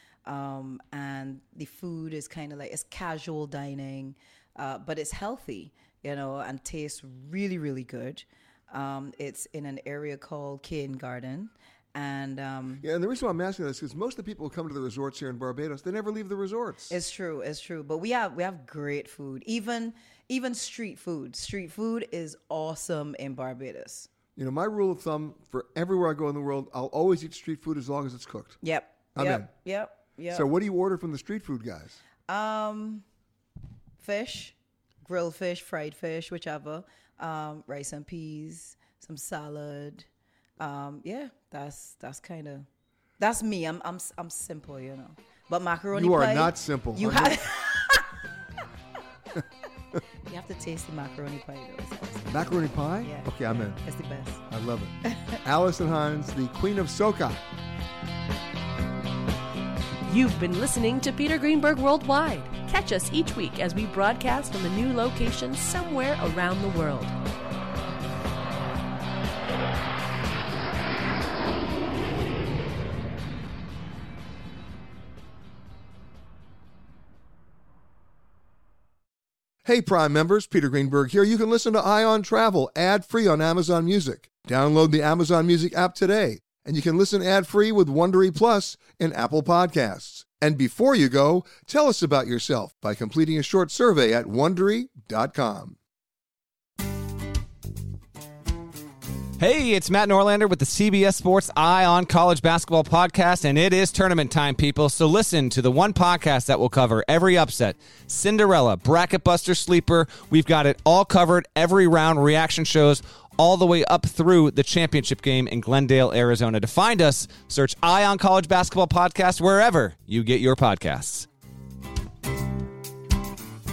Um, and the food is kind of like it's casual dining, uh, but it's healthy, you know, and tastes really, really good. Um, it's in an area called Cane Garden. And um, Yeah, and the reason why I'm asking this is most of the people who come to the resorts here in Barbados, they never leave the resorts. It's true. It's true. But we have we have great food. Even even street food. Street food is awesome in Barbados. You know, my rule of thumb for everywhere I go in the world, I'll always eat street food as long as it's cooked. Yep. I'm yep. in. Yep. So, what do you order from the street food guys? Um, fish, grilled fish, fried fish, whichever. Um, rice and peas, some salad. Um, yeah, that's that's kind of that's me. I'm I'm I'm simple, you know. But macaroni You are pie, not simple. You have you have to taste the macaroni pie though. Macaroni pie? Yeah. Okay, I'm in. It's the best. I love it. Alison Hinds, the queen of soca. You've been listening to Peter Greenberg Worldwide. Catch us each week as we broadcast from a new location somewhere around the world. Hey, Prime members, Peter Greenberg here. You can listen to Eye on Travel ad free on Amazon Music. Download the Amazon Music app today, and you can listen ad free with Wondery Plus in Apple Podcasts. And before you go, tell us about yourself by completing a short survey at wondery.com. Hey, it's Matt Norlander with the CBS Sports Eye on College Basketball podcast, and it is tournament time, people. So listen to the one podcast that will cover every upset Cinderella, Bracket Buster, Sleeper. We've got it all covered, every round, reaction shows, all the way up through the championship game in Glendale, Arizona. To find us, search Eye on College Basketball podcast wherever you get your podcasts.